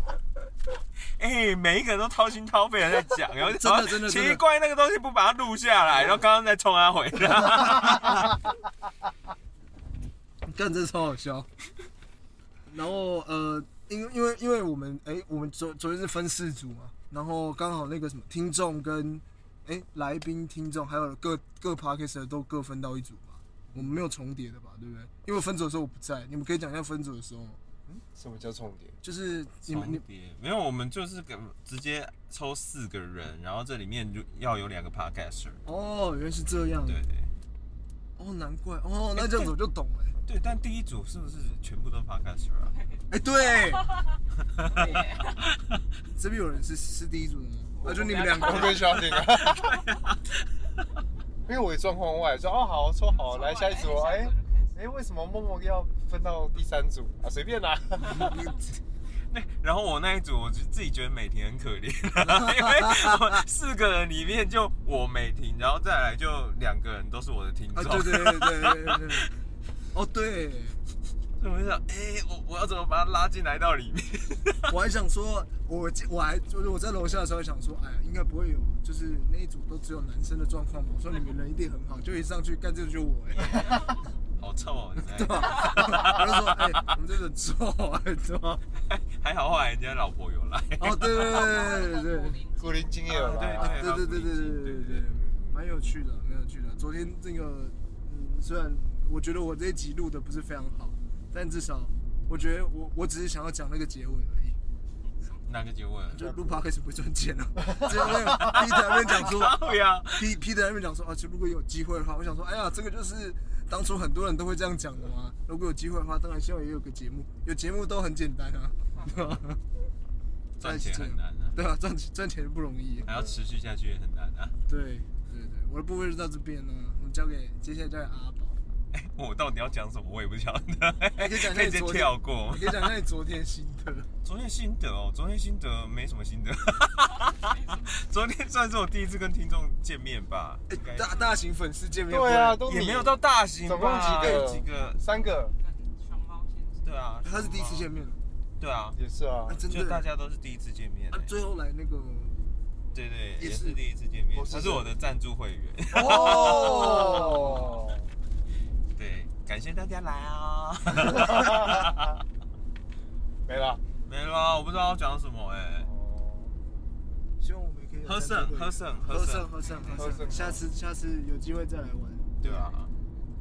哎、每一个人都掏心掏肺的在讲，然后就真的真的真的奇怪那个东西不把它录下来，然后刚刚在冲他回来。 干这超好笑。然后呃，因为因为因为我们哎、我们昨昨天是分四组嘛，然后刚好那个什么听众跟哎、来宾、听众还有各各 p a r k e s 都各分到一组嘛，我们没有重叠的吧，对不对？因为分组的时候我不在，你们可以讲一下分组的时候吗，什么叫重点？就是你们重你叠没有，我们就是给直接抽四个人，然后这里面就要有两个 podcaster。哦，原来是这样，对哦，难怪哦，那这样子我就懂了、对，但第一组是不是全部都 podcaster 啊？哎、对，对耶这边有人是是第一组的吗？啊，就你们我两我个，跟小 婷啊，因为我也状况外，说哦好抽好，来下一组哦，哎下一组就开始哎，为什么默默要分到第三组啊？随便啦， 那然后我那一组，我就自己觉得美婷很可怜，因为我 四个人里面就我美婷，然后再来就两个人都是我的听啊， 众。对对对对对对对，哦对。所以我就想，哎、我我要怎么把他拉进来到里面？我还想说，我我还就是我在楼下的时候还想说，哎呀，应该不会有，就是那一组都只有男生的状况吧。我说你们人一定很好，就一上去干这就是我、哎，好臭哦！你 在对啊吧？我就说，哎、我们这个臭、哎，对吧？还好后来人家老婆有来，哦，对对对对对对。古灵精也有啊啦。对对对对对对对，蛮有趣的，蛮有趣的。昨天这个，嗯，虽然我觉得我这一集录的不是非常好，但至少我觉得我我只是想要讲那个结尾而已。哪个结尾？ 就录 podcast 不会赚 钱啊，只有那个 P 在那边讲说靠呀， ，P P 在那边讲说啊，就如果有机会的话，我想说，哎呀，这个就是当初很多人都会这样讲的嘛。如果有机会的话，当然希望也有个节目，有节目都很简 单啊，对吧？赚钱很难啊，对啊，赚钱赚钱不容易。还要持续下去也很难啊。对对对，我的部分就到这边了，我们交给接下来交给阿宝，我到底要讲什么，我也不晓 得，可以讲 一下可以直你接昨天，跳过你。可以讲一下你昨天心 得。哎昨天心得哦，昨天心得没什么心得， 昨天算是我第一次跟听众见面吧，应该哎大大型粉丝见面会对啊，，都也你没有到大型吧，总共几个几个？三个，熊猫先生。对啊，他是第一次见面了，对啊，也是啊啊，，真就大的。家都是第一次见面欸啊，，最后来那个对对，也也是是第一次见面我，是他是我的赞助会员， 哦，对，感谢大家来啊， 没了，没啦，我不知道要讲什么哎，哦希望我们也可以有喝赞剩助会喝剩喝剩，剩喝剩喝喝剩，剩下次下次有机会再来玩。对啊，